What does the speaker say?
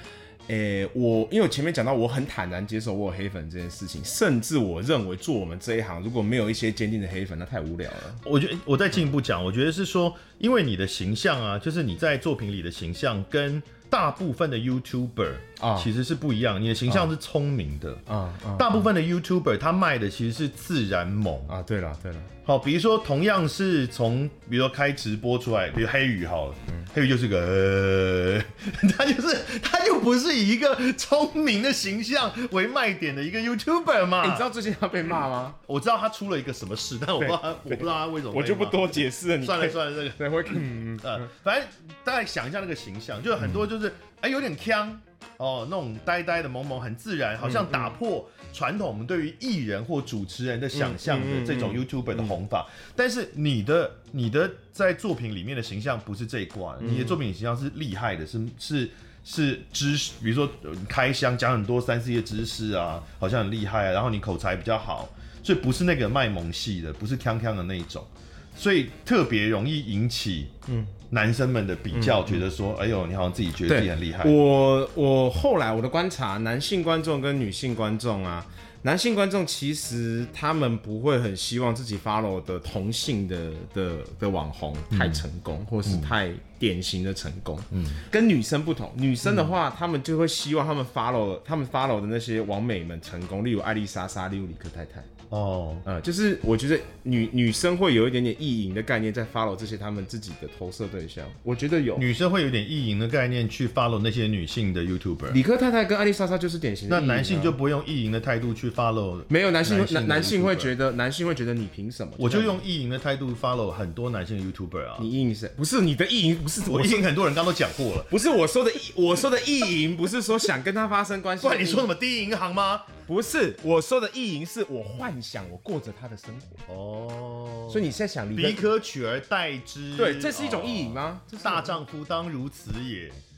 诶、我因为我前面讲到，我很坦然接受我有黑粉这件事情，甚至我认为做我们这一行，如果没有一些坚定的黑粉，那太无聊了。我觉得我再进一步讲，我觉得是说，因为你的形象啊，就是你在作品里的形象跟大部分的 YouTuber 啊其实是不一样。你的形象是聪明的，啊啊大部分的 YouTuber 他卖的其实是自然萌。啊！对了对了，好，比如说同样是从，比如说开直播出来，比如黑羽好了，黑羽就是个，呃、 他就是他就不是以一个聪明的形象为卖点的一个 YouTuber 嘛。诶哎你知道最近他被骂吗？我知道他出了一个什么事，但我不知道他我不知道他为什么被骂，我就不多解释了，你算了可以，算了，这个。对，会嗯呃，反正大概想一下那个形象，就很多就是哎、有点腔哦，那种呆呆的萌萌，很自然，好像打破传统我们对于艺人或主持人的想象嗯嗯的嗯这种 YouTuber 的红法。但是你的你的在作品里面的形象不是这一挂，嗯你的作品里形象是厉害的，是是。是知识，比如说呃开箱讲很多三 C 的知识啊，好像很厉害啊，然后你口才比较好，所以不是那个卖萌系的，不是锵锵的那一种，所以特别容易引起男生们的比较，觉得说，哎呦，你好像自己觉得自己很厉害。我我后来我的观察，男性观众跟女性观众啊，男性观众其实他们不会很希望自己 follow 的同性的的的网红太成功，嗯或是太典型的成功。嗯，跟女生不同，女生的话，嗯他们就会希望他们 follow 他们 follow 的那些网美们成功，例如艾丽莎莎，例如李克太太。哦，呃，就是我觉得女女生会有一点点意淫的概念在 follow 这些他们自己的投射对象，我觉得有。女生会有点意淫的概念去 follow 那些女性的 YouTuber，理科太太跟艾丽莎莎就是典型那的意淫啊、男性就不会用意淫的态度去 follow，没有男性男性的男男性 YouTuber 会觉得男性会觉得你凭什么？我就用意淫的态度 follow 很多男性的 YouTuber 啊。你意淫谁？不是你的意淫，不是我我意意，淫很多人刚刚都讲 过了，不是我说的意，我说的意淫不是说想跟他发生关系。不然你说什么第一银行吗？不是我说的意淫，是我幻想我过着他的生活。哦，所以你现在想理科彼可取而代之，对，这是一种意淫哦？吗？这是大丈夫当如此也。